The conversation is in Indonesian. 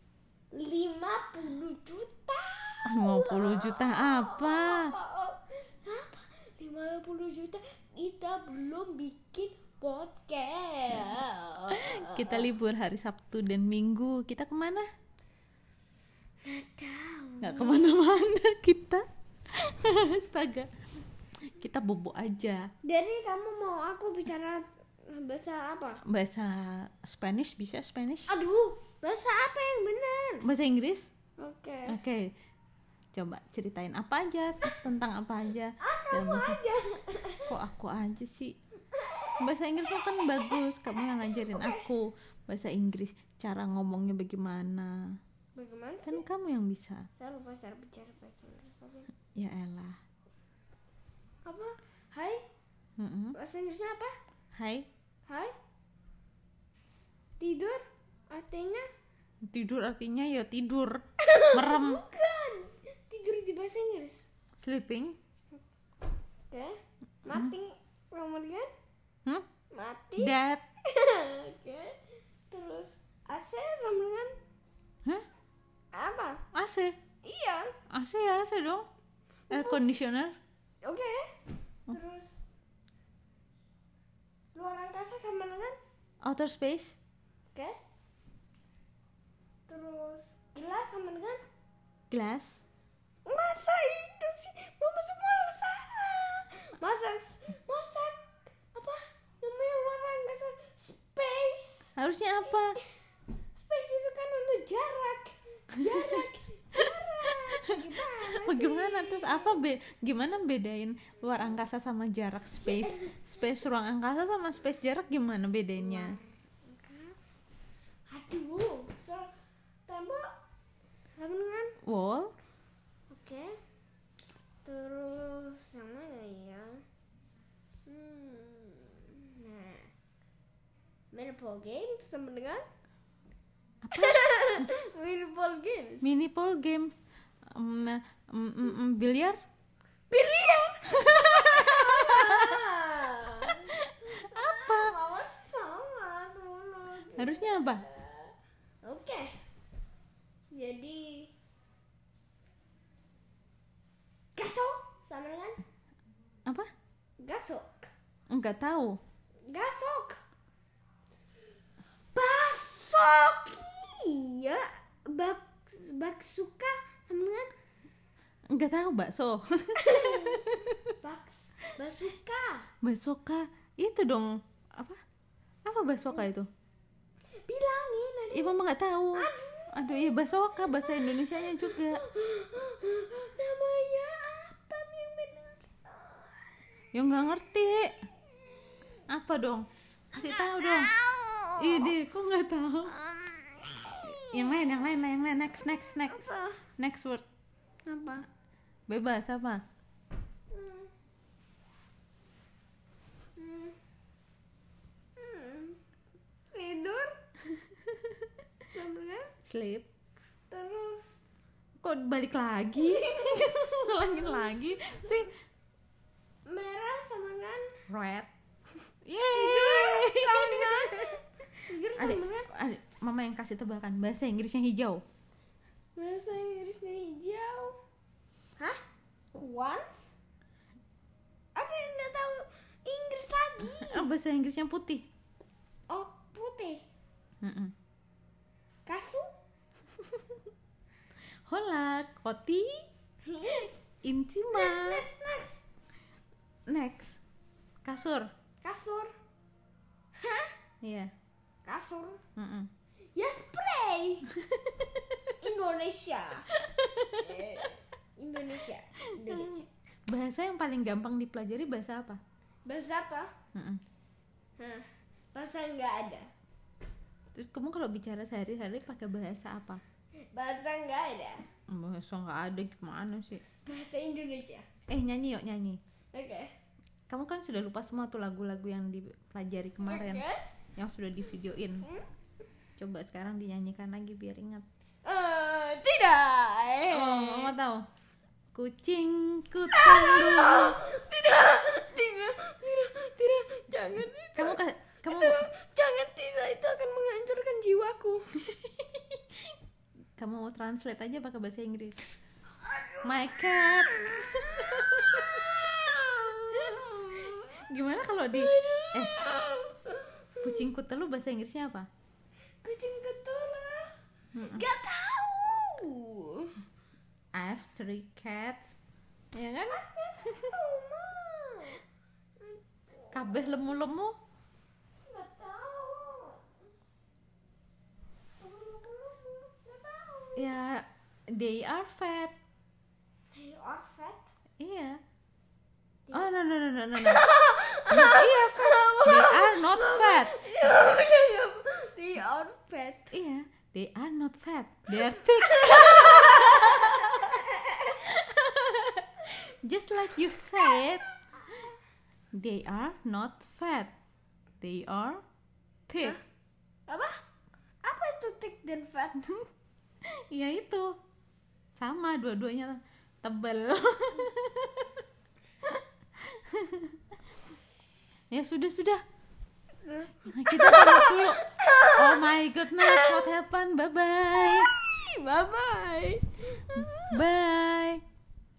50 juta 50 Ah, juta apa? Apa? 50 juta kita belum bikin podcast Kita libur hari Sabtu dan Minggu. Kita kemana? Nggak tahu Nggak kemana-mana kita. Astaga. Kita bobo aja. Jadi kamu mau aku bicara bahasa apa? Bahasa Spanish bisa Spanish? Aduh, bahasa apa yang benar? Eh. Bahasa Inggris? Oke Oke. Coba ceritain apa aja tentang apa aja. Dan bahasa- aja kok aku aja sih bahasa Inggris lo kan bagus kamu yang ngajarin aku bahasa Inggris cara ngomongnya bagaimana Bagaimana sih? kan kamu yang bisa Saya lupa cara bicara bahasa Inggris aja ya elah Apa? Hai? Mm-mm. Bahasa Inggrisnya apa? Hai Hai? Tidur? Artinya? tidur artinya ya tidur merem Bukan! Tidur di bahasa Inggris sleeping Oke Mati Kemudian hmm? Mati dead Oke Terus AC kemudian Hah? Apa? AC Iya AC ya AC dong air conditioner Oke Terus Luar angkasa sama dengan outer space Oke Terus Gelas sama dengan glass masa itu sih mama semua salah masa masa apa namanya luar angkasa space harusnya apa space itu kan untuk jarak jarak jarak gimana Bagaimana terus apa be- gimana bedain luar angkasa sama jarak space space ruang angkasa sama space jarak gimana bedanya aduh so, tembok sama dengan wall Oke. Terus yang mana ya? Hmm. Nah. Monopoly games sama dengan Monopoly games. mini pool games em, nah, em, em, em, biliar Biliar. apa Mama sama dulu. harusnya apa Oke. Jadi gasok sama dengan apa gasok. nggak tahu Gasok. Basok. Iya. Bak bak suka sama dengan nggak tahu bakso baks basuka. basoka itu dong apa apa basoka itu Bilangin nanti. Ih mama nggak tahu aduh iya basoka bahasa Indonesianya juga Namanya apa yang benar? ya nggak ngerti apa dong kasih tahu dong Tahu. Ide, kok nggak tahu? Yang lain, yang lain, yang lain. Next, next, next, Apa? next word. Apa? Bebas apa? Hmm. Hmm. Hmm. Tidur. Sama dengan Sleep. terus Kok balik lagi? Ngulangin lagi sih. merah sama dengan Red. Yeay. Inggris sama Adik, dengan adik, mama yang kasih tebakan bahasa Inggrisnya hijau. Bahasa Inggrisnya hijau. Hah? Kuans? Aku nggak tahu Inggris lagi. Ah, bahasa Inggrisnya putih. Oh, putih. Mm-mm. Kasu? Hola, koti, intima. Next, next. Next. Kasur. Kasur. Hah? Iya. Kasur. Mm-mm. Ya spray. Indonesia. Hmm. Eh, Indonesia. Indonesia. Bahasa yang paling gampang dipelajari bahasa apa? Bahasa apa? Mm-mm. Hah. Bahasa nggak ada. Terus kamu kalau bicara sehari-hari pakai bahasa apa? Bahasa nggak ada. Bahasa nggak ada gimana sih? Bahasa Indonesia. Eh nyanyi yuk nyanyi. Oke. Kamu kan sudah lupa semua tuh lagu-lagu yang dipelajari kemarin, Oke. yang sudah divideoin. Coba sekarang dinyanyikan lagi biar ingat. Eh, tidak. Eh. Oh, mama tahu. Kucingku tunduk Tidak, tidak, translate aja pakai bahasa Inggris my cat gimana kalau di eh kucingku telu bahasa Inggrisnya apa Kucing ketulung. Gak tahu. I have three cats ya kan Ah, Tahu mah. kabeh lemu-lemu Gak tahu. Gak tahu. ya they are fat They are fat. iya oh no no no no no, no. E iya fat they are not fat Iya, They are fat. Iya, they are not fat, they are thick. Just like you said, they are not fat, they are thick. Apa? Apa itu thick dan fat? ya itu, sama dua-duanya tebel. ya sudah sudah. Kita pamit dulu. Oh my goodness, what happened? Bye bye. Bye bye.